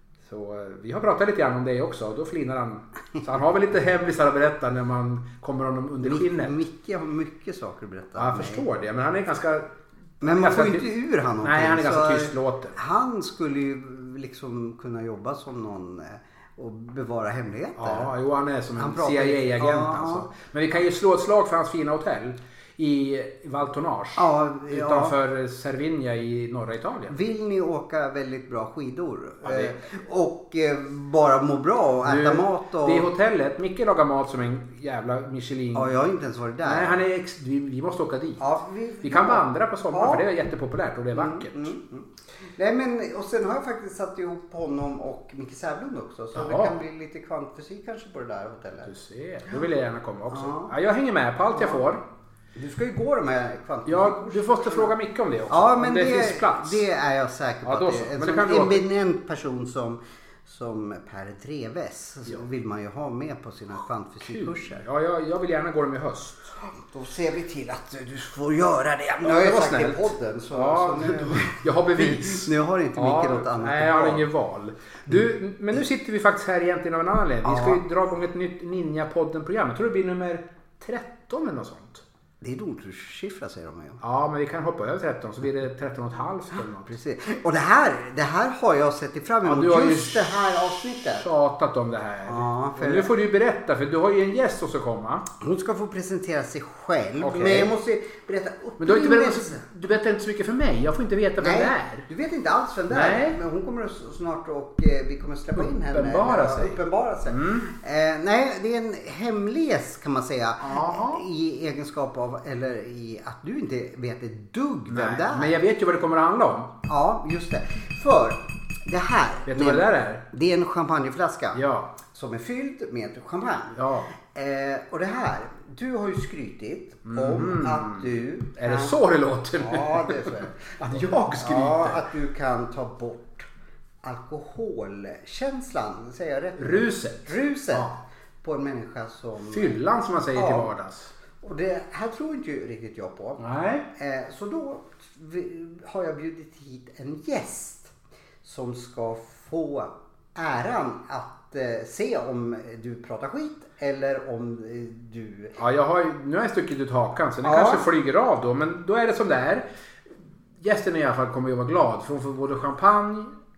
Så eh, vi har pratat lite grann om dig också och då flinar han. Så han har väl lite hemlisar att berätta när man kommer honom under Mic- skinnet. Micke har mycket saker att berätta Ja, jag om mig. förstår det. Men han är ganska... Men man ganska får ju ty- inte ur han någonting. Nej, han är ganska så, eh, tystlåten. Han skulle ju liksom kunna jobba som någon eh, och bevara hemligheter. Ja, jo, han är som en Han pratar- CIA-agent Ja. alltså. Men vi kan ju slå ett slag för hans fina hotell i Valtonage. Ja, ja. Utanför Cervinia i norra Italien. Vill ni åka väldigt bra skidor Ja, det- eh, och eh, bara må bra och äta mat och... Det är hotellet. Micke lagar mat som en jävla Michelin. Ja, jag har ju inte ens varit där. Nej, han är ex... vi, vi måste åka dit. ja, vi... Vi kan vandra på sommaren Ja. Mm, för det är jättepopulärt och det är vackert. Nej, men och sen har jag faktiskt satt ihop honom och Micke Sävlund också. Så Jaha. det kan bli lite kvantfysik kanske på det där hotellet. Du ser, då vill jag gärna komma också. Ja. jag hänger med på allt jag får. Du ska ju gå de här kvantfysik Ja, du måste fråga Micke om det också. Ja, om men det, det, finns plats. det är jag säker på. Ja, då att det så. är Men en det sån kan vi åter- eminent person som, som Per Treves så vill man ju ha med på sina kvantfysikkurser. Ja, jag, jag vill gärna gå dem i höst. Då ser vi till att du får göra det. Nu Ja, har det jag var sagt det i snällt. podden. Så, Ja, så nu, jag har bevis. nu har inte Micke något annat Mm. Nej, jag att har ha. inget val. Du, men nu sitter vi faktiskt här egentligen av en annan anledning. Vi ska ju dra igång ett nytt Ninja-podden-program. Jag tror det blir nummer 13 eller något sånt. Det är domstolssiffra säger de ju. Ja, men vi kan hoppa över 13 så blir det 13 och ett halvt eller något. Precis. Och det här, det här har jag sett fram emot. du har ju Just det här avsnittet. Tjatat om det här. Ja, för- Och Nu får du ju berätta för du har ju en gäst som ska komma. Hon ska få presentera sig själv. Okej. Men jag måste ju berätta upprinnelsen. Men du, har inte berättat, du berättar inte så mycket för mig. Jag får inte veta vem det är. Du vet inte alls vem det är. Nej. Men hon kommer s- snart och eh, vi kommer släppa in henne. Uppenbara Ja, sig. Mm. Uppenbara sig. Eh, nej, det är en hemlis kan man säga. Jaha. I egenskap av, eller i att du inte vet ett dugg vem det är. Nej, men jag vet ju vad det kommer att handla om. Ja, just det. För det här. Vet du vad det där är? Det är en champagneflaska. Ja. som är fylld med champagne. Ja. Eh, och det här, du har ju skrytit om att du... Mm. Är det kan- så det låter? nu? Ja, det är så. Att jag skryter? Ja, att du kan ta bort alkoholkänslan, säger jag rätt? Ruset. Ruset Ja. på en människa som... Fyllan som man säger till Ja. vardags. Och det här tror inte ju riktigt jag på. Nej. Eh, Så då vi- har jag bjudit hit en gäst som ska få äran att eh, se om du pratar skit eller om eh, du... Ja, jag har, ju- nu har jag stuckit ut hakan så den Ja. kanske flyger av då. Men då är det som det är. Gästen i alla fall kommer ju vara glad för hon får både champagne